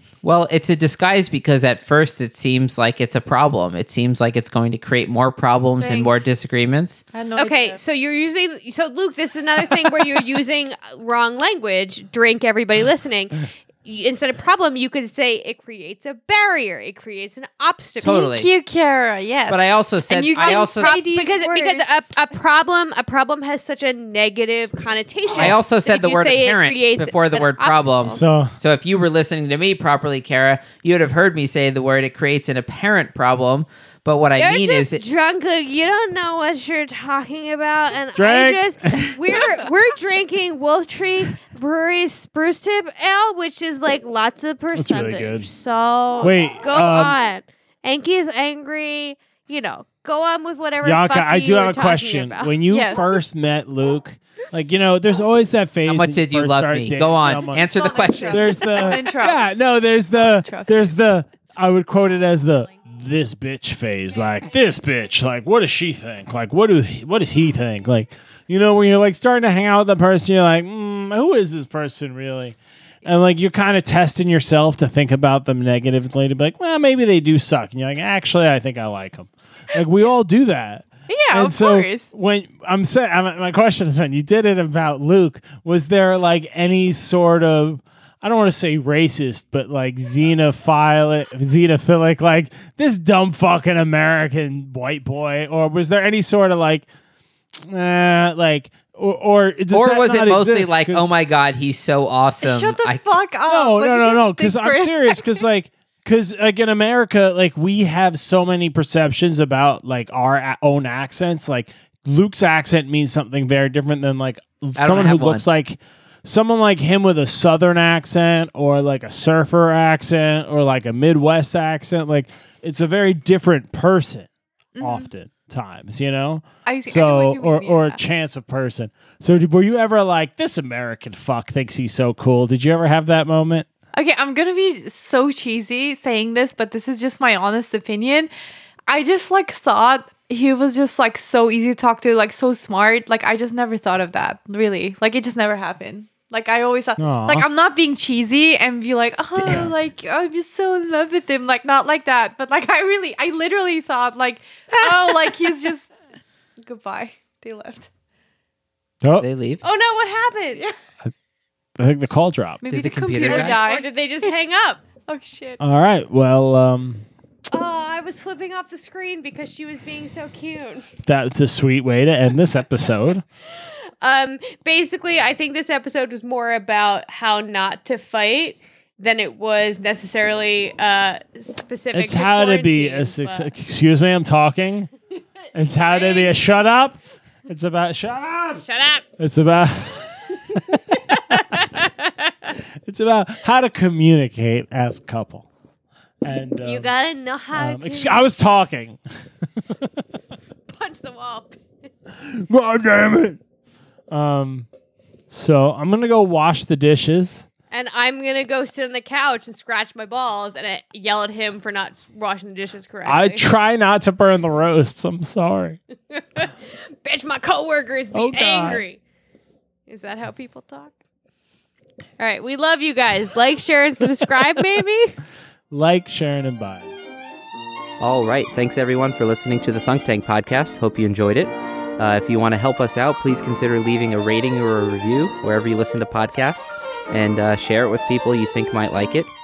well, it's a disguise because at first it seems like it's a problem. It seems like it's going to create more problems and more disagreements. No Okay, idea. so you're using so Luke. This is another thing where you're using wrong language. Drink, everybody listening. Y- Instead of problem, you could say it creates a barrier. It creates an obstacle. Totally. Thank you, Kara. Yes. But I also said you I also say Prob- these because because a, a problem a problem has such a negative connotation. I also said the word say apparent before the word problem. obstacle. so So if you were listening to me properly, Kara, you would have heard me say the word it creates an apparent problem. But what I You're mean just is it, drunk. Luke. You don't know what you're talking about, and Drink. I just we're we're drinking Wolf Tree Brewery Spruce Tip Ale, which is like lots of percentage. good. So Wait, go um, on. Enki is angry. You know, go on with whatever. Yanka, fuck I do were have a question. about. When you Yes. first met Luke, like you know, there's always that phase. how much that did you first love start me? dating Go on, someone- answer the Don't question. There's the Don't yeah, no, there's the Interrupt. there's the I would quote it as the this bitch phase. Like this bitch. Like what does she think? Like what do what does he think? Like you know when you're like starting to hang out with the person, you're like, mm, who is this person really? And like you're kind of testing yourself to think about them negatively to be like, well, maybe they do suck. And you're like, actually, I think I like them. Like we all do that. Yeah, and of so course. when I'm saying, my question is, when you did it about Luke, was there like any sort of, I don't want to say racist, but like xenophilic, xenophilic, like this dumb fucking American white boy, or was there any sort of like, uh, like, or or, does or that was it mostly exist? like, 'Cause- oh my god, he's so awesome? Shut the I- fuck up. no, no, no, no. Because I'm serious. Because like, because like in America, like we have so many perceptions about like our a- own accents. Like Luke's accent means something very different than like someone who one. looks like someone like him with a southern accent or like a surfer accent or like a Midwest accent. Like it's a very different person. Mm-hmm. Oftentimes, you know I, see- I know so what you or or a chance of person. So were you ever like this American fuck thinks he's so cool? Did you ever have that moment? Okay, I'm gonna be so cheesy saying this, but this is just my honest opinion. I just like thought he was just like so easy to talk to, like so smart. Like I just never thought of that. Really, like it just never happened. Like I always thought, Aw. like I'm not being cheesy and be like, oh, like I'm just so in love with him. Like not like that, but like I really, I literally thought like, oh, like he's just goodbye. They left. Oh, they leave. Oh no, what happened? Yeah, I think the call dropped. maybe Did the, the computer computer, die? Or did they just hang up? Oh shit. All right. Well, um, Oh, I was flipping off the screen because she was being so cute. that's a sweet way to end this episode. Um, basically, I think this episode was more about how not to fight than it was necessarily uh specific. It's to how to be a success. but- Excuse me, I'm talking. It's how to be a shut up. It's about shut up. Shut up. It's about. it's about how to communicate as a couple. And um, You gotta know how um, to ex- I was talking. punch the wall. God damn it. Um, so I'm gonna go wash the dishes. And I'm gonna go sit on the couch and scratch my balls and uh, yell at him for not washing the dishes correctly. I try not to burn the roasts. I'm sorry. Bitch, my coworkers be Oh, angry. Is that how people talk? All right, we love you guys. Like, share, and subscribe, maybe. Like, Sharon, and bye. All right. Thanks everyone for listening to the Thunk Tank podcast. Hope you enjoyed it. Uh, if you want to help us out, please consider leaving a rating or a review wherever you listen to podcasts and uh, share it with people you think might like it.